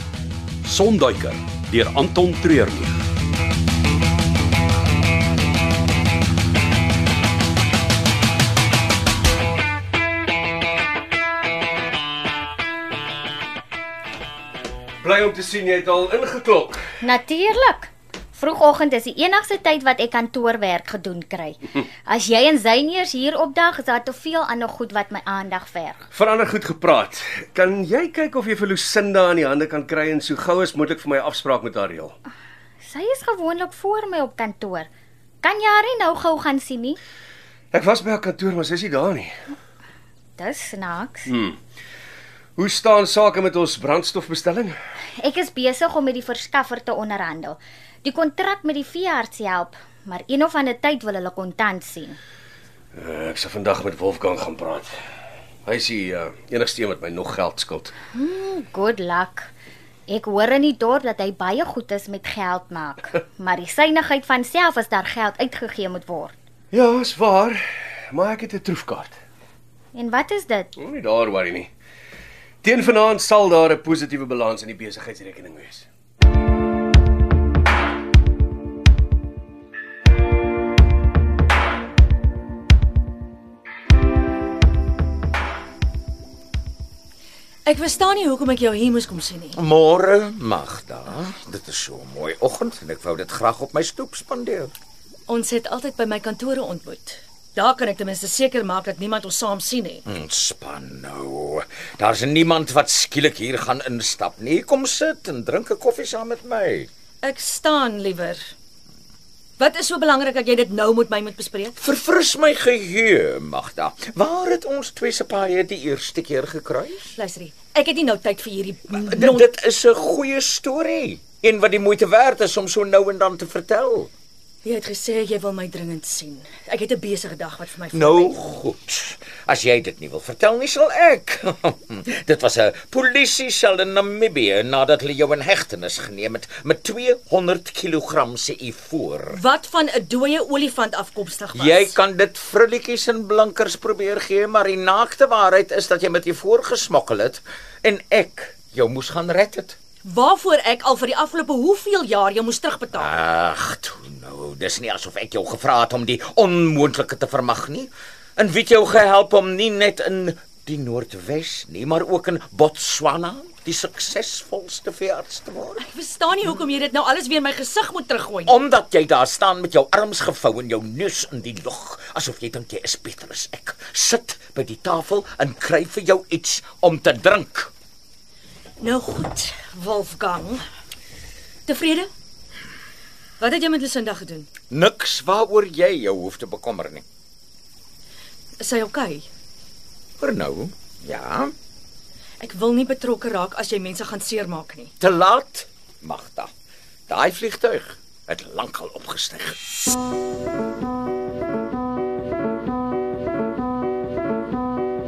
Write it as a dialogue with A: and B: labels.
A: Sonduiker deur Anton Treurnig.
B: Bly om te sien jy het al ingeklok.
C: Natuurlik. Vroegoggend is die enigste tyd wat ek kantoorwerk gedoen kry. As jy en Zyniers hier opdag, is daar te veel ander goed wat my aandag verg.
B: Verander goed gepraat. Kan jy kyk of jy vir Lucinda in die hande kan kry en so gou as moontlik vir my 'n afspraak met haar reël?
C: Sy is gewoonlik voor my op kantoor. Kan jy haar nie nou gou gaan sien nie?
B: Ek was by haar kantoor, maar sy is nie daar nie.
C: Dis snaaks.
B: Hoe staan sake met ons brandstofbestelling?
C: Ek is besig om met die verskaffer te onderhandel. Die kontrak met die veearts help, maar een of ander tyd wil hulle kontant sien.
B: Uh, ek sal vandag met Wolfgang gaan praat. Hy is die uh, enigste een wat my nog geld skuld.
C: Hmm, Good luck. Ek hoor in die dorp dat hy baie goed is met geld maak, maar die synigheid van self as daar geld uitgegee moet word.
B: Ja, is waar, maar ek het 'n troefkaart.
C: En wat is dit?
B: Moenie daaroor nie. Teen vanaand sal daar 'n positiewe balans in die besigheidsrekening wees.
D: Ek verstaan nie hoekom ek jou hier moes kom sien nie.
E: Môre, Magda. Dit is so 'n mooi oggend en ek wou dit graag op my stoep spandeer.
D: Ons het altyd by my kantore ontmoet. Daar kan ek ten minste seker maak dat niemand ons saam sien nie.
E: Ontspan nou. Daar's niemand wat skielik hier gaan instap nie. Kom sit en drink 'n koffie saam met my.
D: Ek staan liewer. Wat is so belangrik dat jy dit nou met my moet bespreek?
E: Verfris my geheue, Magda. Waar het ons twee se paaie die eerste keer gekruis?
D: Luisterie, ek het nie nou tyd vir hierdie
E: Dit,
D: non-
E: Ah, dit is 'n goeie storie, een wat die moeite werd is om so nou en dan te vertel.
D: Jy het gesê jy wil my dringend sien. Ek het 'n besige dag wat vir my
E: Nou
D: voorlê.
E: goed. As jy dit nie wil vertel nie, sal ek. dit was 'n polisie sel in Namibië nadat hulle jou in hegtenis geneem het met 200 kg se ivoor.
D: Wat van 'n dooie olifant afkomstig was?
E: Jy kan dit frilletjies en blinkers probeer gee, maar die naakte waarheid is dat jy met ivoor gesmokkel het en ek jou moes gaan red het.
D: waarvoor ek al vir die afgelope hoeveel jaar jou moes terugbetaal.
E: Ah. Ag, toe nou, dis nie asof ek jou gevra het om die onmoontlike te vermag nie. En wie het jou gehelp om nie net in die Noordwes nie, maar ook in Botswana die suksesvolste veearts te word?
D: Ek verstaan nie hoekom jy dit nou alles weer in my gesig moet teruggooi nie.
E: Omdat jy daar staan met jou arms gevou en jou neus in die lug, asof jy dink jy is beter as ek. Sit by die tafel en kry vir jou iets om te drink.
D: Nou goed, Wolfgang. Tevrede? Wat het jy met Lucinda gedoen?
E: Niks waaroor jy jou hoef te bekommer nie.
D: Is sy oukei? Okay?
E: Vir nou, ja.
D: Ek wil nie betrokke raak as jy mense gaan seermaak nie.
E: Te laat, Magda. Daai vliegtuig het lankal opgestyg.